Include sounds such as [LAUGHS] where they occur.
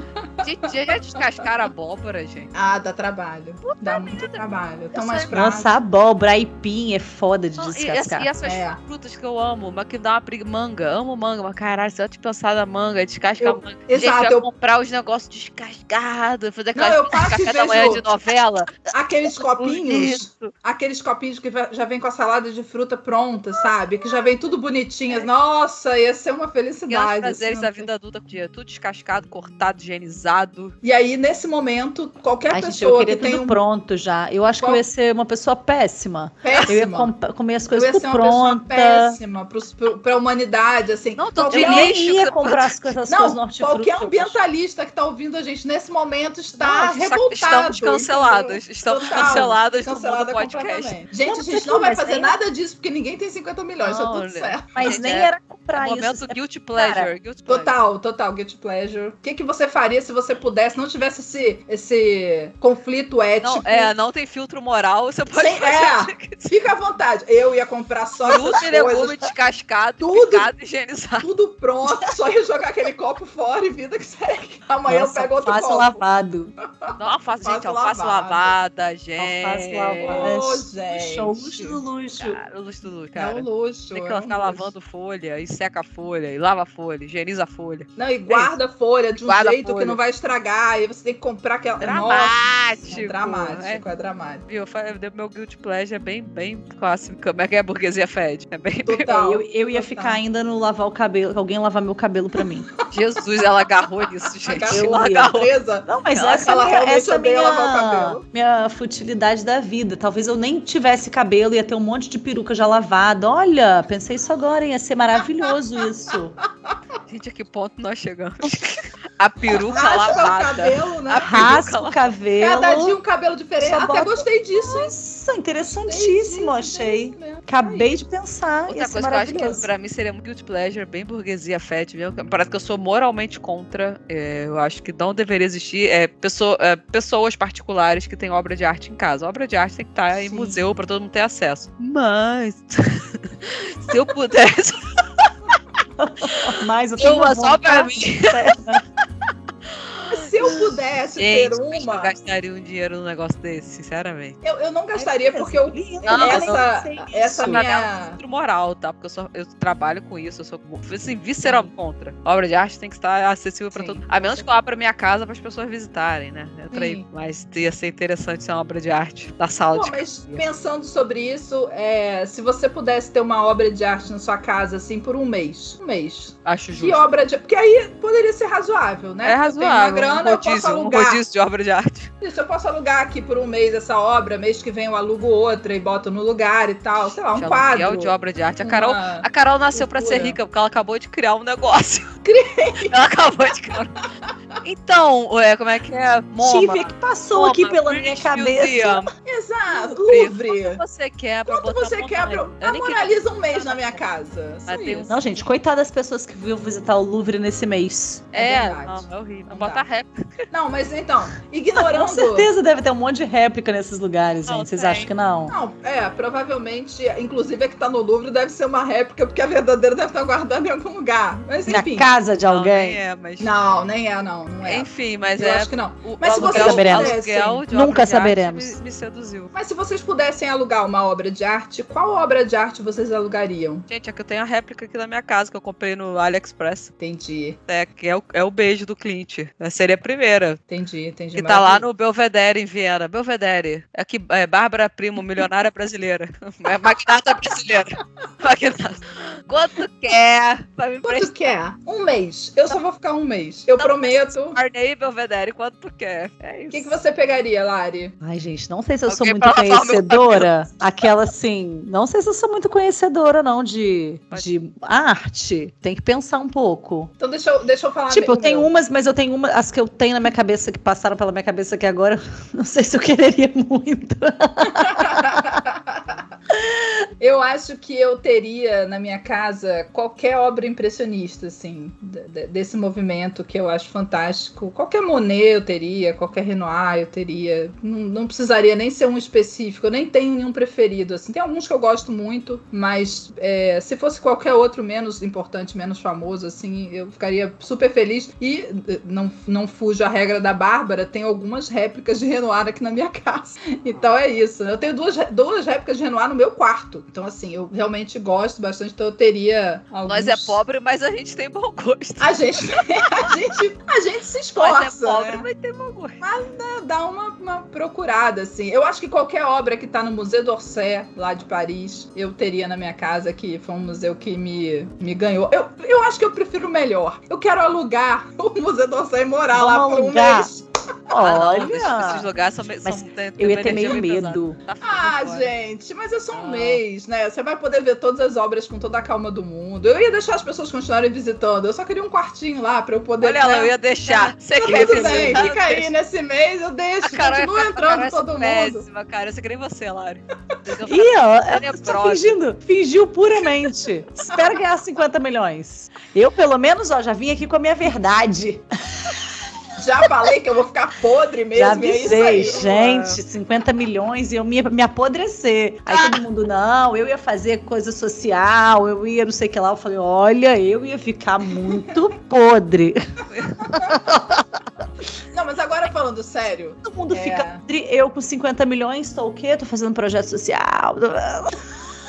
Gente, já descascaram abóbora, gente. Ah, dá trabalho. Dá muito trabalho. Tão Eu mais prático. Nossa, abóbora, aipim é foda de Não, e, descascar. essa- e essas É. frutas que eu amo, mas que dá uma preguiça. Manga, amo manga, mas caralho, se eu te pensar na manga, descasca Eu- a manga. exato, Gente, eu eu- comprar os negócios descascados, fazer Não, aquelas eu passo e café da manhã de novela. Aqueles copinhos, Isso. aqueles copinhos que já vem com a salada de fruta pronta, sabe? Que já vem tudo bonitinho. Nossa, ia ser uma E os felicidade. prazeres assim. da vida adulta, dia, tudo descascado, cortado, higienizado. E aí, nesse momento, qualquer Ai, gente, eu pessoa que queria tem tudo um pronto já. Eu acho que Qual- eu ia ser uma pessoa péssima. Eu ia péssima, comp- comer as eu coisas ia por ser uma pessoa pronta. péssima pros, pro, pra humanidade, assim. Não, tô Qualquer de Eu lixo. que ia comprar as coisas, as coisas no Não, hortifruti. qualquer eu ambientalista que tá ouvindo a gente nesse momento está Não, revoltado. estamos cancelados. Estamos Total, canceladas Cancelada mundo podcast. Gente, Não, a gente não vai fazer nada disso, porque ninguém tem 50 milhões, tá Não, tudo né? certo. Mas Gente, nem é era comprar Momento isso. guilty pleasure. guilty pleasure. Total, total, guilty pleasure. O que, que você faria se você pudesse, não tivesse esse, esse conflito ético. Não, é, não tem filtro moral, você pode Sem- fazer é. o. Fica à vontade. Eu ia comprar só Fruta e legume descascado, Tudo. picado higienizado. Tudo pronto, só ia jogar aquele copo fora e vida que segue. Amanhã Nossa, eu pego outro alface copo. lavado. Não, alface, gente, Alface lavada. lavada, gente. Alface lavada. Luxo, gente. o luxo do luxo. Cara, o luxo do luxo, É cara. um luxo. Tem que é um ficar luxo. Lavando folha, e seca a folha, e lava a folha, higieniza a folha. Não, e guarda a folha de um Guarda jeito que não vai estragar. Aí você tem que comprar aquela. Dramático. Nossa, é dramático, é, dramático. Viu? Fa- Meu guilty pleasure é bem, bem clássico. Como é que é a burguesia fede? É bem. Total. Eu, eu ia Total. ficar ainda no lavar o cabelo, alguém lavar meu cabelo pra mim. [LAUGHS] Jesus, ela agarrou nisso, gente. Agarrou, Ela ia. agarrou. Presa. Não, mas Ela- essa, ela é minha, realmente essa é odeia lavar o minha, cabelo. minha futilidade da vida. Talvez eu nem tivesse cabelo, ia ter um monte de peruca já lavada. Olha, pensei isso agora, ia ser maravilhoso isso. Gente, a que ponto nós chegamos? A peruca Raspa o lavada. cabelo, né? A Raspa peruca o cabelo. Cada dia um cabelo diferente. Só Até bota- gostei disso. Nossa, interessantíssimo, achei. Mesmo. Acabei de pensar. Outra Ia ser coisa que eu acho que maravilhoso. pra mim seria muito guilty pleasure, bem burguesia fat, viu? Parece que eu sou moralmente contra. é, eu acho que não deveria existir é, pessoa- é, pessoas particulares que têm obra de arte em casa. obra de arte tem que estar em Sim. museu pra todo mundo ter acesso. Mas [LAUGHS] se eu pudesse Mas eu tenho uma só pra mim, [LAUGHS] Se eu pudesse gente, ter eu uma, gastaria um dinheiro num negócio desse, sinceramente. eu, eu não gastaria porque eu, Lindo, Não, eu essa, sei essa disso. minha. Filtro moral, tá? Porque eu, sou, eu trabalho com isso, eu sou assim, visceral contra. A obra de arte tem que estar acessível pra Sim, todo mundo. A menos que eu abra minha casa para as pessoas visitarem, né? Aí. Mas ia ser interessante ser uma obra de arte da sala Pô, de mas casa. pensando sobre isso, é, se você pudesse ter uma obra de arte na sua casa, assim, por um mês. Um mês. Acho Que justo. obra de. Porque aí poderia ser razoável, né? É Eu tenho uma razoável. grana, um eu posso um alugar. rodízio de obra de arte. Isso, eu posso alugar aqui por um mês essa obra, mês que vem eu alugo outra e boto no lugar e tal. Sei lá, um de quadro. aluguel de obra de arte. A Carol, uma- a Carol nasceu pra ser rica, porque ela acabou de criar um negócio. [LAUGHS] [LAUGHS] ela acabou de criar. Então, ué, como é que é? Moma. Tive que passou Moma, aqui pela minha cabeça. Museum. Exato, Louvre. Quanto você quer pra Quanto botar você quer pra. A nem Mona Lisa um mês na minha casa. Um-. Não, gente, coitada das pessoas que viram visitar o Louvre nesse mês. É, É verdade. não, é horrível. Não Bota dá. rap. Não, mas então, ignorando. Com certeza deve ter um monte de réplica nesses lugares, Não, gente. Vocês tem. acham que não? Não, é, provavelmente, inclusive a que tá no Louvre deve ser uma réplica, porque a verdadeira deve estar guardada em algum lugar. Mas Na enfim. casa de Não, nem alguém. é, mas. Não, nem é, não. Não é. Enfim, mas Eu é. acho que não. O, Mas o se aluguel, vocês aluguel de Nunca saberemos. Me, me seduziu. Mas se vocês pudessem alugar uma obra de arte, qual obra de arte vocês alugariam? Gente, é que eu tenho a réplica aqui na minha casa que eu comprei no AliExpress. Entendi, É, que é o, é o beijo do Clint. É, seria primeira. entendi, entendi. Que tá lá no Belvedere, em Viena. Belvedere. É aqui, é Bárbara Primo, milionária brasileira. [LAUGHS] É magnata brasileira. [LAUGHS] Magnata. Quanto quer pra me Quanto quer? Um mês. Eu só vou ficar um mês. Eu Não, prometo. O Arnei Belvedere, quanto quer? É isso. que, que você pegaria, Lari? Ai, gente, não sei se eu sou Alguém muito pra lavar o meu conhecedora. Aquela assim. Não sei se eu sou muito conhecedora, não, de, de arte. Tem que pensar um pouco. Então deixa eu, deixa eu falar. tipo, eu o tenho meu. umas, mas eu tenho uma. As que eu tenho na minha cabeça, que passaram pela minha cabeça aqui agora, [LAUGHS] não sei se eu quereria muito. [LAUGHS] Eu acho que eu teria na minha casa qualquer obra impressionista, assim, de- de- desse movimento que eu acho fantástico. Qualquer Monet eu teria, qualquer Renoir eu teria. Não, não precisaria nem ser um específico, eu nem tenho nenhum preferido, assim. Tem alguns que eu gosto muito, mas é, se fosse qualquer outro menos importante, menos famoso, assim, eu ficaria super feliz. E eh, não, não fujo a regra da Bárbara, tem algumas réplicas de Renoir aqui na minha [LAUGHS] casa. Então é isso. Eu tenho duas, duas réplicas de Renoir no meu quarto. Então, assim, eu realmente gosto bastante, então eu teria alguns... Nós é pobre, mas a gente tem bom gosto. A gente, a gente, a gente se [LAUGHS] Nós esforça, é pobre, né? mas tem bom gosto. Dá uma, uma procurada, assim. Eu acho que qualquer obra que tá no Museu d'Orsay, lá de Paris, eu teria na minha casa, que foi um museu que me, me ganhou. Eu, eu acho que eu prefiro melhor. Eu quero alugar [LAUGHS] o Museu d'Orsay e morar lá Vamos por um alugar? mês. Ah, não, Olha! lugares são, Mas são, tem- tem Eu ia ter meio medo. Tá Ah, fora. gente, mas é só um Não. mês, né? Você vai poder ver todas as obras com toda a calma do mundo. Eu ia deixar as pessoas continuarem visitando. Eu só queria um quartinho lá pra eu poder. Olha lá, né? eu ia deixar. Você Tá quer tudo bem, visitar? fica aí Deixa. nesse mês, eu deixo. A Carol, Continua a Carol entrando é todo mundo. péssima, cara. Eu sei que nem você, Lari. Ih, ó, tá fingindo. Fingiu puramente. Espero ganhar 50 milhões. Eu, pelo menos, ó, já vim aqui com a minha verdade. Já falei que eu vou ficar podre mesmo. Já é avisei, aí. gente, 50 milhões e eu me, me apodrecer. Aí todo mundo, não, eu ia fazer coisa social, eu ia não sei o que lá. Eu falei, olha, eu ia ficar muito [LAUGHS] podre. Não, mas agora falando sério. Todo mundo É. fica podre, eu com 50 milhões, tô o quê? Tô fazendo projeto social.